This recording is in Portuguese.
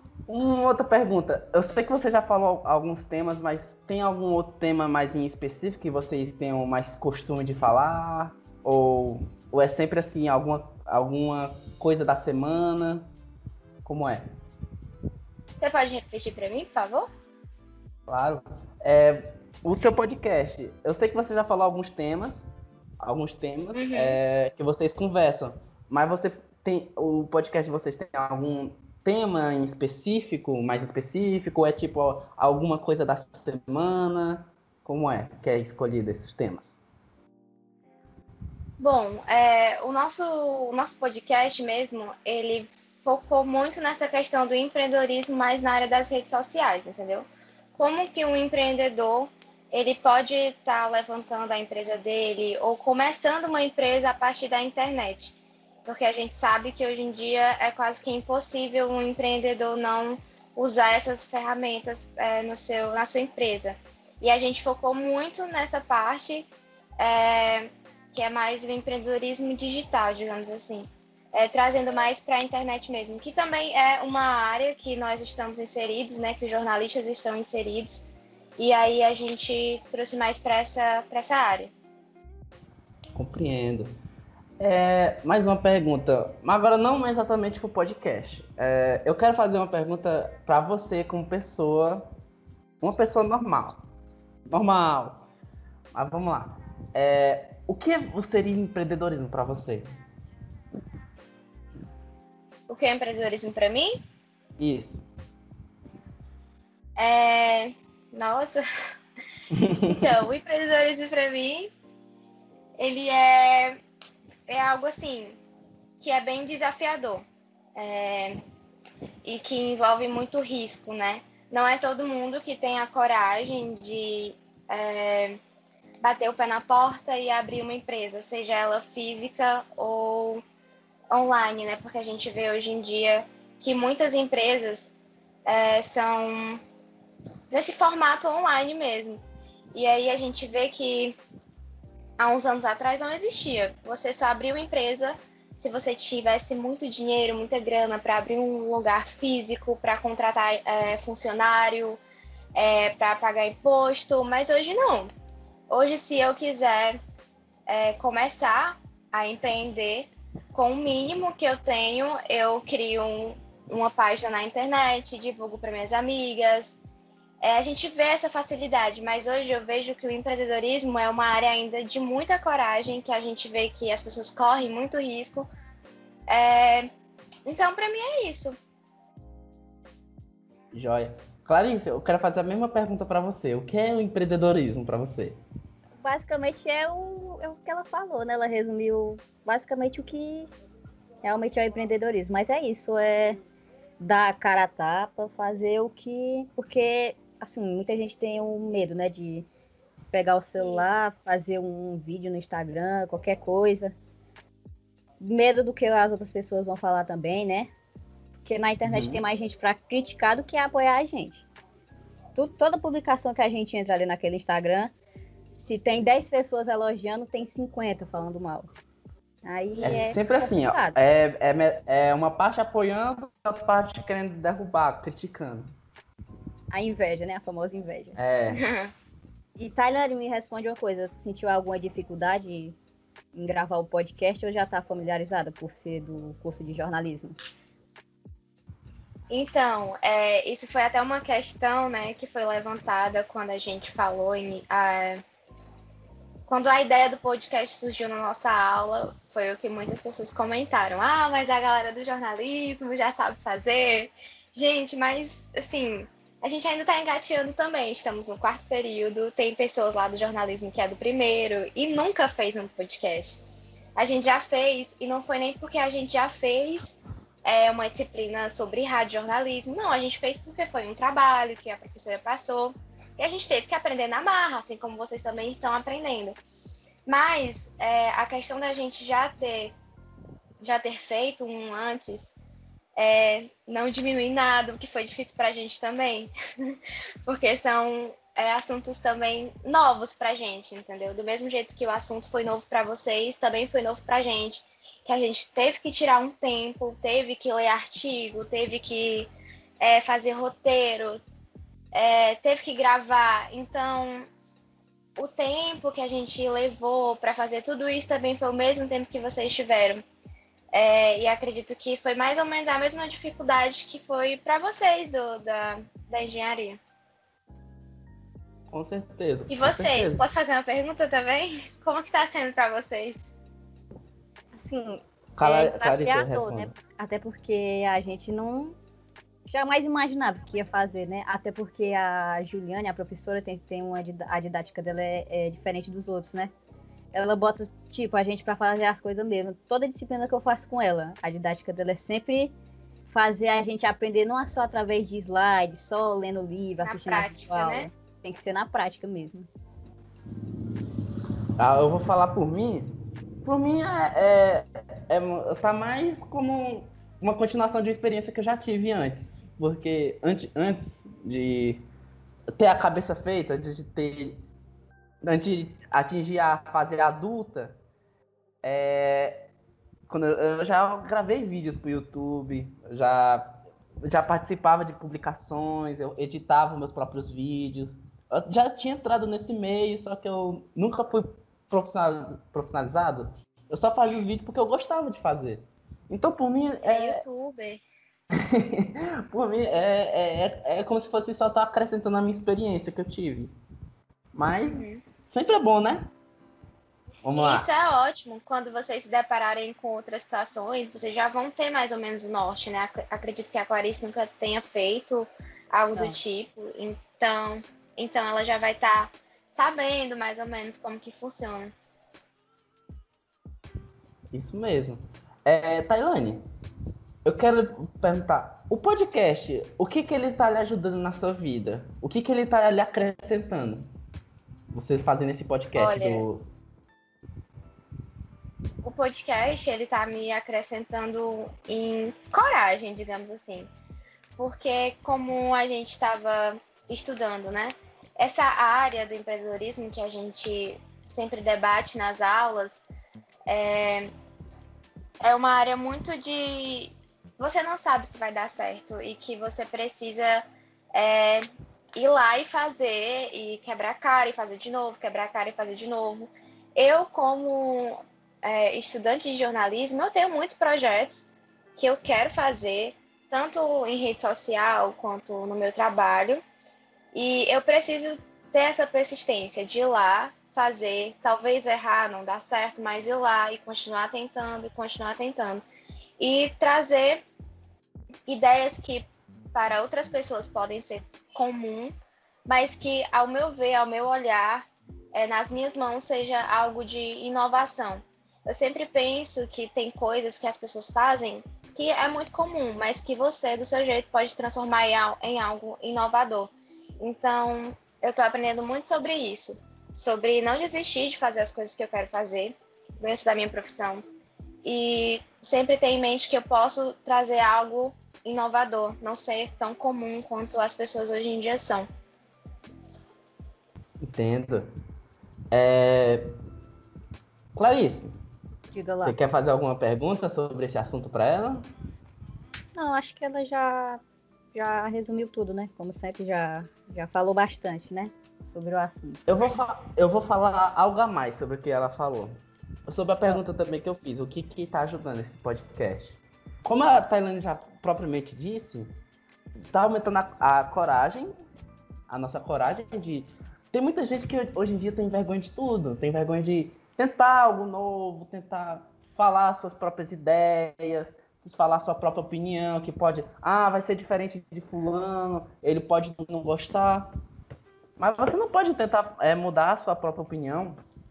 uma outra pergunta. Eu sei que você já falou alguns temas, mas tem algum outro tema mais em específico que vocês tenham mais costume de falar? Ou, ou é sempre assim, alguma, alguma coisa da semana? Como é? Você pode repetir para mim, por favor? Claro. É, o seu podcast, eu sei que você já falou alguns temas, alguns temas uhum. é, que vocês conversam, mas você tem o podcast de vocês tem algum tema em específico, mais específico, é tipo alguma coisa da semana? Como é que é escolhido esses temas? Bom, é, o, nosso, o nosso podcast mesmo, ele focou muito nessa questão do empreendedorismo mais na área das redes sociais, entendeu? Como que um empreendedor ele pode estar tá levantando a empresa dele ou começando uma empresa a partir da internet porque a gente sabe que hoje em dia é quase que impossível um empreendedor não usar essas ferramentas é, no seu, na sua empresa. E a gente focou muito nessa parte é, que é mais o empreendedorismo digital, digamos assim, é, trazendo mais para a internet mesmo, que também é uma área que nós estamos inseridos, né, que os jornalistas estão inseridos, e aí a gente trouxe mais para essa, essa área. Compreendo. É, mais uma pergunta, mas agora não exatamente para o podcast. É, eu quero fazer uma pergunta para você como pessoa, uma pessoa normal. Normal. Mas vamos lá. É, o que seria empreendedorismo para você? O que é empreendedorismo para mim? Isso. É... Nossa. então, o empreendedorismo para mim, ele é é algo assim que é bem desafiador é, e que envolve muito risco, né? Não é todo mundo que tem a coragem de é, bater o pé na porta e abrir uma empresa, seja ela física ou online, né? Porque a gente vê hoje em dia que muitas empresas é, são nesse formato online mesmo. E aí a gente vê que há uns anos atrás não existia. Você só abriu empresa se você tivesse muito dinheiro, muita grana para abrir um lugar físico, para contratar é, funcionário, é, para pagar imposto, mas hoje não. Hoje, se eu quiser é, começar a empreender com o mínimo que eu tenho, eu crio um, uma página na internet, divulgo para minhas amigas. É, a gente vê essa facilidade, mas hoje eu vejo que o empreendedorismo é uma área ainda de muita coragem, que a gente vê que as pessoas correm muito risco. É, então, para mim é isso. Joia. Clarice, eu quero fazer a mesma pergunta para você. O que é o empreendedorismo para você? Basicamente é o, é o que ela falou, né? Ela resumiu basicamente o que realmente é o empreendedorismo. Mas é isso, é dar a cara a tapa, fazer o que. Porque, assim, muita gente tem um medo, né? De pegar o celular, fazer um vídeo no Instagram, qualquer coisa. Medo do que as outras pessoas vão falar também, né? Porque na internet uhum. tem mais gente para criticar do que apoiar a gente. Tudo, toda publicação que a gente entra ali naquele Instagram, se tem 10 pessoas elogiando, tem 50 falando mal. Aí é, é sempre assim, ó. É, é, é uma parte apoiando, outra parte querendo derrubar, criticando. A inveja, né? A famosa inveja. É. E Tyler me responde uma coisa: sentiu alguma dificuldade em gravar o podcast ou já está familiarizada por ser do curso de jornalismo? Então, é, isso foi até uma questão, né, que foi levantada quando a gente falou em, a, quando a ideia do podcast surgiu na nossa aula, foi o que muitas pessoas comentaram. Ah, mas a galera do jornalismo já sabe fazer. Gente, mas assim, a gente ainda está engateando também. Estamos no quarto período, tem pessoas lá do jornalismo que é do primeiro e nunca fez um podcast. A gente já fez, e não foi nem porque a gente já fez é, uma disciplina sobre rádio jornalismo. Não, a gente fez porque foi um trabalho que a professora passou. E a gente teve que aprender na marra, assim como vocês também estão aprendendo. Mas é, a questão da gente já ter, já ter feito um antes é, não diminui nada, o que foi difícil para a gente também. porque são é, assuntos também novos para a gente, entendeu? Do mesmo jeito que o assunto foi novo para vocês, também foi novo para a gente que a gente teve que tirar um tempo, teve que ler artigo, teve que é, fazer roteiro, é, teve que gravar. Então, o tempo que a gente levou para fazer tudo isso também foi o mesmo tempo que vocês tiveram. É, e acredito que foi mais ou menos a mesma dificuldade que foi para vocês do, da, da engenharia. Com certeza. E vocês, certeza. posso fazer uma pergunta também? Como que está sendo para vocês? assim, Cala, é desafiador, né? Até porque a gente não jamais imaginava que ia fazer, né? Até porque a Juliane, a professora, tem, tem uma a didática dela é, é diferente dos outros, né? Ela bota, tipo, a gente para fazer as coisas mesmo. Toda disciplina que eu faço com ela, a didática dela é sempre fazer a gente aprender não é só através de slides, só lendo livro, assistindo na prática, a né? Tem que ser na prática mesmo. Ah, eu vou falar por mim, por mim, é, é, é, tá mais como uma continuação de uma experiência que eu já tive antes. Porque antes, antes de ter a cabeça feita, antes de ter. Antes de atingir a fase adulta, é, quando eu, eu já gravei vídeos para o YouTube, já, já participava de publicações, eu editava meus próprios vídeos. Eu já tinha entrado nesse meio, só que eu nunca fui profissionalizado, eu só fazia os vídeos porque eu gostava de fazer. Então, por mim. É, é youtuber. por mim, é, é, é, é, como se fosse só estar acrescentando a minha experiência que eu tive. Mas uhum. Sempre é bom, né? Vamos lá. Isso é ótimo. Quando vocês se depararem com outras situações, vocês já vão ter mais ou menos o norte, né? Acredito que a Clarice nunca tenha feito algo Não. do tipo. Então, então ela já vai estar. Tá sabendo mais ou menos como que funciona. Isso mesmo. É, Tailane, eu quero perguntar, o podcast, o que que ele está lhe ajudando na sua vida? O que que ele está lhe acrescentando? Você fazendo esse podcast Olha, do... O podcast, ele tá me acrescentando em coragem, digamos assim. Porque como a gente estava estudando, né? essa área do empreendedorismo que a gente sempre debate nas aulas é, é uma área muito de você não sabe se vai dar certo e que você precisa é, ir lá e fazer e quebrar a cara e fazer de novo, quebrar a cara e fazer de novo. Eu, como é, estudante de jornalismo, eu tenho muitos projetos que eu quero fazer, tanto em rede social quanto no meu trabalho. E eu preciso ter essa persistência de ir lá, fazer, talvez errar, não dar certo, mas ir lá e continuar tentando e continuar tentando. E trazer ideias que para outras pessoas podem ser comum, mas que, ao meu ver, ao meu olhar, é, nas minhas mãos seja algo de inovação. Eu sempre penso que tem coisas que as pessoas fazem que é muito comum, mas que você, do seu jeito, pode transformar em algo inovador. Então, eu estou aprendendo muito sobre isso, sobre não desistir de fazer as coisas que eu quero fazer dentro da minha profissão e sempre ter em mente que eu posso trazer algo inovador, não ser tão comum quanto as pessoas hoje em dia são. Entendo. É... Clarice, Diga lá. você quer fazer alguma pergunta sobre esse assunto para ela? Não, acho que ela já, já resumiu tudo, né? Como sempre, já, já falou bastante, né? Sobre o assunto. Eu vou, eu vou falar algo a mais sobre o que ela falou. Sobre a pergunta também que eu fiz, o que que tá ajudando esse podcast? Como a Tailândia já propriamente disse, tá aumentando a, a coragem, a nossa coragem de tem muita gente que hoje em dia tem vergonha de tudo, tem vergonha de tentar algo novo, tentar falar suas próprias ideias, falar sua própria opinião, que pode, ah, vai ser diferente de fulano, ele pode não gostar. Mas você não pode tentar é, mudar a sua própria opinião,